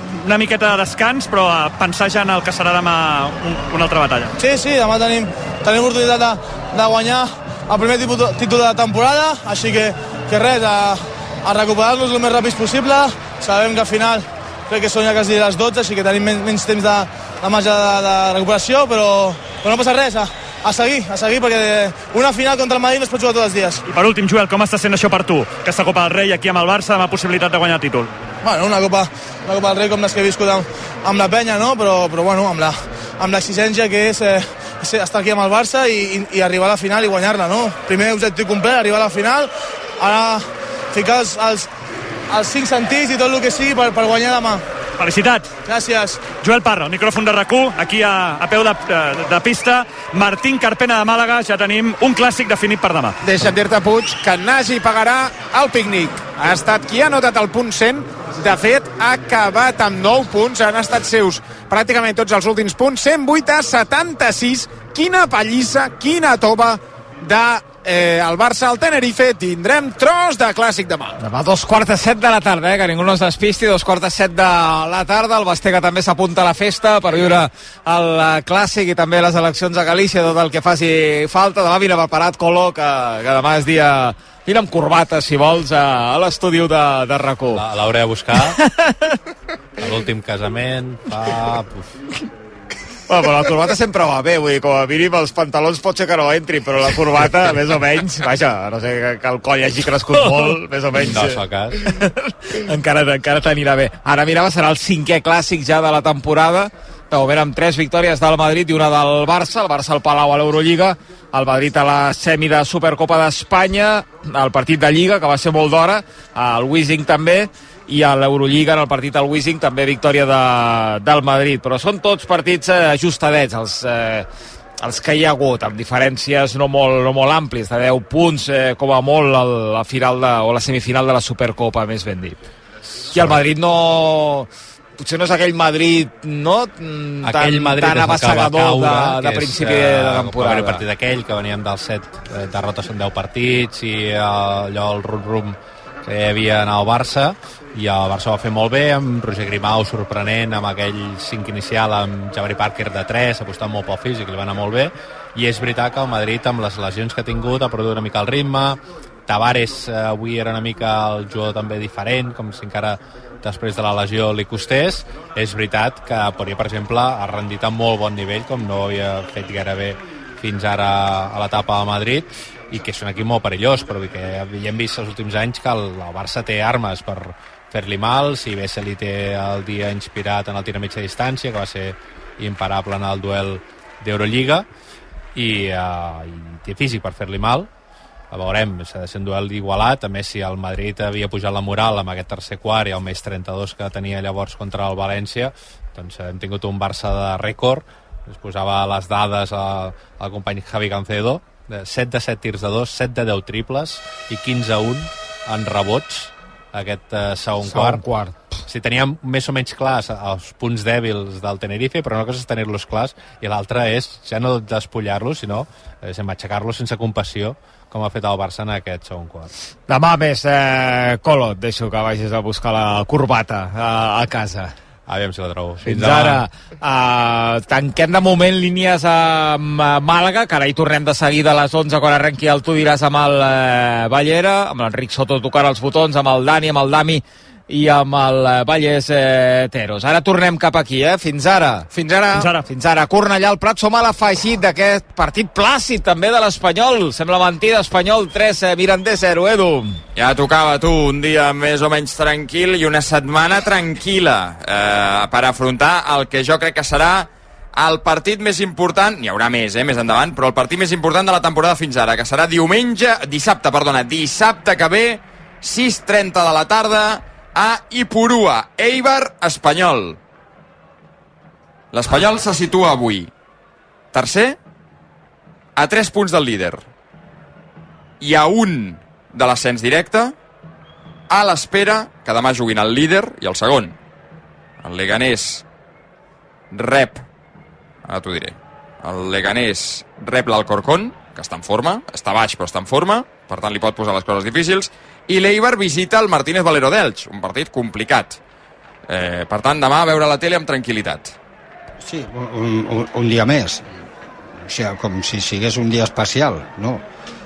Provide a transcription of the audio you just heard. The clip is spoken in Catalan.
una miqueta de descans, però a pensar ja en el que serà demà un, una altra batalla. Sí, sí, demà tenim, tenim oportunitat de, de guanyar el primer títol, de la temporada, així que, que res, a, a recuperar-nos el més ràpid possible. Sabem que al final crec que són ja quasi les 12, així que tenim men menys temps de, de marge de, de recuperació, però, però no passa res, a, a seguir, a seguir, perquè una final contra el Madrid no es pot jugar tots els dies. I per últim, Joel, com està sent això per tu? Aquesta Copa del Rei aquí amb el Barça, amb la possibilitat de guanyar el títol. Bueno, una Copa, una Copa del Rei com les que he viscut amb, amb la penya, no? però, però bueno, amb l'exigència que és, eh, estar aquí amb el Barça i, i, i arribar a la final i guanyar-la. No? Primer objectiu complet, arribar a la final, ara ficar els, els, els cinc sentits i tot el que sigui per, per guanyar demà. Felicitats. Gràcies. Joel Parra, el micròfon de rac aquí a, a peu de, de, de pista. Martín Carpena de Màlaga, ja tenim un clàssic definit per demà. Deixa't dir-te, Puig, que Nagy pagarà el pícnic. Ha estat qui ha notat el punt 100. De fet, ha acabat amb 9 punts. Han estat seus pràcticament tots els últims punts. 108 a 76. Quina pallissa, quina tova de eh, el Barça al Tenerife. Tindrem tros de clàssic demà. Demà dos quarts de set de la tarda, eh? que ningú no es despisti, dos quarts de set de la tarda, el Bastega també s'apunta a la festa per viure el eh, clàssic i també les eleccions a Galícia, tot el que faci falta. Demà vine preparat, Colo, que, que demà és dia... Vine amb corbata, si vols, a, a l'estudi de, de rac L'hauré de buscar. A l'últim casament fa... Uf. Bueno, però la corbata sempre va bé, vull dir, com a mínim els pantalons pot ser que no entri, però la corbata, més o menys, vaja, a no sé que, que el coll hagi crescut molt, més o menys. No, el cas. encara, encara t'anirà bé. Ara mirava, serà el cinquè clàssic ja de la temporada, de moment amb tres victòries del Madrid i una del Barça, el Barça al Palau a l'Eurolliga, el Madrid a la semi de Supercopa d'Espanya, el partit de Lliga, que va ser molt d'hora, el Wiesing també, i a l'Eurolliga en el partit al Wiesing també victòria de, del Madrid. Però són tots partits eh, ajustadets els, eh, els que hi ha hagut amb diferències no molt, no molt àmplies de 10 punts eh, com a molt a la final de, o la semifinal de la Supercopa més ben dit. I el Madrid no potser no és aquell Madrid no? Mm, aquell tan, Madrid tan caure, de, de que és, principi eh, de temporada el partit aquell que veníem dels 7 eh, derrotes en 10 partits i eh, allò el rum-rum que hi havia en el Barça i el Barça va fer molt bé amb Roger Grimau sorprenent amb aquell 5 inicial amb Jabari Parker de 3 apostant molt pel físic, li va anar molt bé i és veritat que el Madrid amb les lesions que ha tingut ha perdut una mica el ritme Tavares eh, avui era una mica el jugador també diferent com si encara després de la lesió li costés. És veritat que Poirier per exemple ha rendit a molt bon nivell com no havia fet gairebé fins ara a l'etapa de Madrid i que és un equip molt perillós però que ja hem vist els últims anys que el, el Barça té armes per fer-li mal, si bé se li té el dia inspirat en el tir a mitja distància que va ser imparable en el duel d'Eurolliga i, uh, i té físic per fer-li mal a veurem, s'ha de ser un duel igualat a més si el Madrid havia pujat la moral amb aquest tercer quart i el més 32 que tenia llavors contra el València doncs hem tingut un Barça de rècord es posava les dades al, company Javi Cancedo de 7 de 7 tirs de 2, 7 de 10 triples i 15 a 1 en rebots aquest eh, segon, Segon quart. quart. Sí, teníem més o menys clars els punts dèbils del Tenerife, però una cosa és tenir-los clars i l'altra és ja no despullar-los, sinó eh, aixecar-los sense compassió, com ha fet el Barça en aquest segon quart. Demà més, eh, Colo, et deixo que vagis a buscar la corbata a, a casa. Aviam si la trobo. Fins ara. Uh, tanquem de moment línies amb uh, Màlaga, que ara hi tornem de seguida a les 11 quan arrenqui el Tu diràs amb el uh, Ballera, amb l'Enric Soto tocant els botons, amb el Dani, amb el Dami i amb el uh, Vallès uh, Teros. Ara tornem cap aquí, eh? Fins ara. Fins ara. Fins ara. Fins ara. Cornellà, el Prat, som a l'afegit d'aquest partit plàcid també de l'Espanyol. Sembla mentida, Espanyol 3, eh, Mirandés 0, Edu. Ja tocava tu un dia més o menys tranquil i una setmana tranquil·la eh, per afrontar el que jo crec que serà el partit més important, n'hi haurà més, eh, més endavant, però el partit més important de la temporada fins ara, que serà diumenge, dissabte, perdona, dissabte que ve, 6.30 de la tarda, a Ipurua, Eibar, Espanyol. L'Espanyol se situa avui tercer, a 3 punts del líder i a un de l'ascens directe a l'espera que demà juguin el líder i el segon. El Leganés rep, ara t'ho diré, el Leganés rep l'Alcorcón, que està en forma, està baix però està en forma, per tant li pot posar les coses difícils, i l'Eibar visita el Martínez Valero d'Elx, un partit complicat. Eh, per tant, demà a veure la tele amb tranquil·litat. Sí, un, un, un dia més. O sigui, com si sigués un dia especial, no.